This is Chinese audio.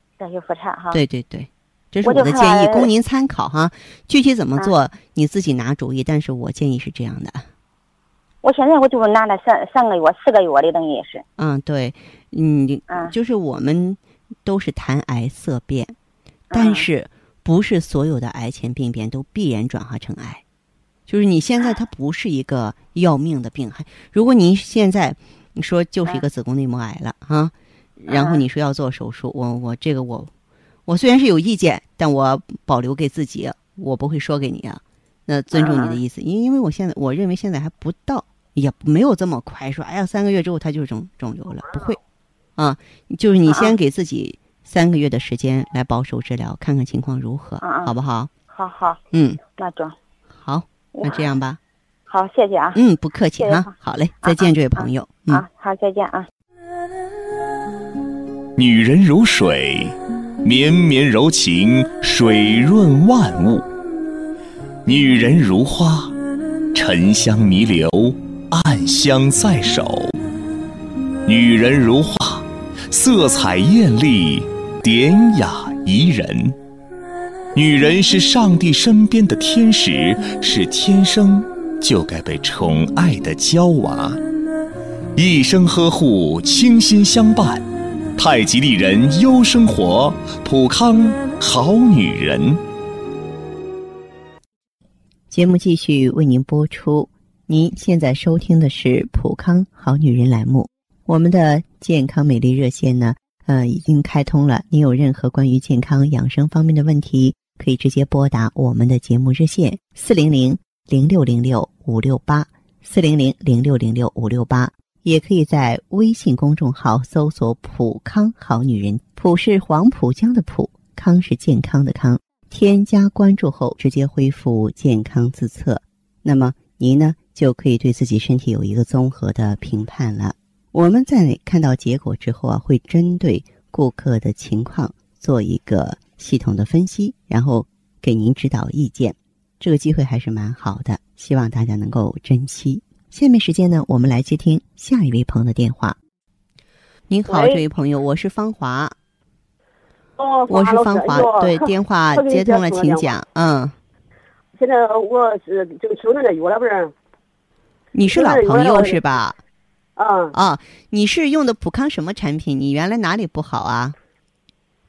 再去复查哈。对对对，这是我的建议，供您参考哈。具体怎么做，你自己拿主意。但是我建议是这样的。我现在我就是拿了三三个月、四个月的，等于是。嗯，对，嗯，就是我们都是谈癌色变，但是不是所有的癌前病变都必然转化成癌。就是你现在它不是一个要命的病，还如果您现在你说就是一个子宫内膜癌了啊，然后你说要做手术，我我这个我我虽然是有意见，但我保留给自己，我不会说给你啊。那尊重你的意思，因因为我现在我认为现在还不到。也没有这么快说，哎呀，三个月之后它就是肿肿瘤了，不会，啊，就是你先给自己三个月的时间来保守治疗，看看情况如何，好不好？好好，嗯，那中，好，那这样吧，好，谢谢啊，嗯，不客气啊，好嘞，再见，这位朋友，啊，好，再见啊。女人如水，绵绵柔情，水润万物；女人如花，沉香弥留。暗香在手，女人如画，色彩艳丽，典雅宜人。女人是上帝身边的天使，是天生就该被宠爱的娇娃，一生呵护，倾心相伴。太极丽人优生活，普康好女人。节目继续为您播出。您现在收听的是《普康好女人》栏目，我们的健康美丽热线呢，呃，已经开通了。您有任何关于健康养生方面的问题，可以直接拨打我们的节目热线四零零零六零六五六八四零零零六零六五六八，也可以在微信公众号搜索“普康好女人”，普是黄浦江的浦，康是健康的康。添加关注后，直接恢复健康自测。那么您呢？就可以对自己身体有一个综合的评判了。我们在看到结果之后啊，会针对顾客的情况做一个系统的分析，然后给您指导意见。这个机会还是蛮好的，希望大家能够珍惜。下面时间呢，我们来接听下一位朋友的电话。您好，这位朋友，我是芳华。哦，我是芳华，对，电话接通了，请讲。嗯。现在我是正吃那个药了，不是？你是老朋友是吧？嗯啊，你是用的普康什么产品？你原来哪里不好啊？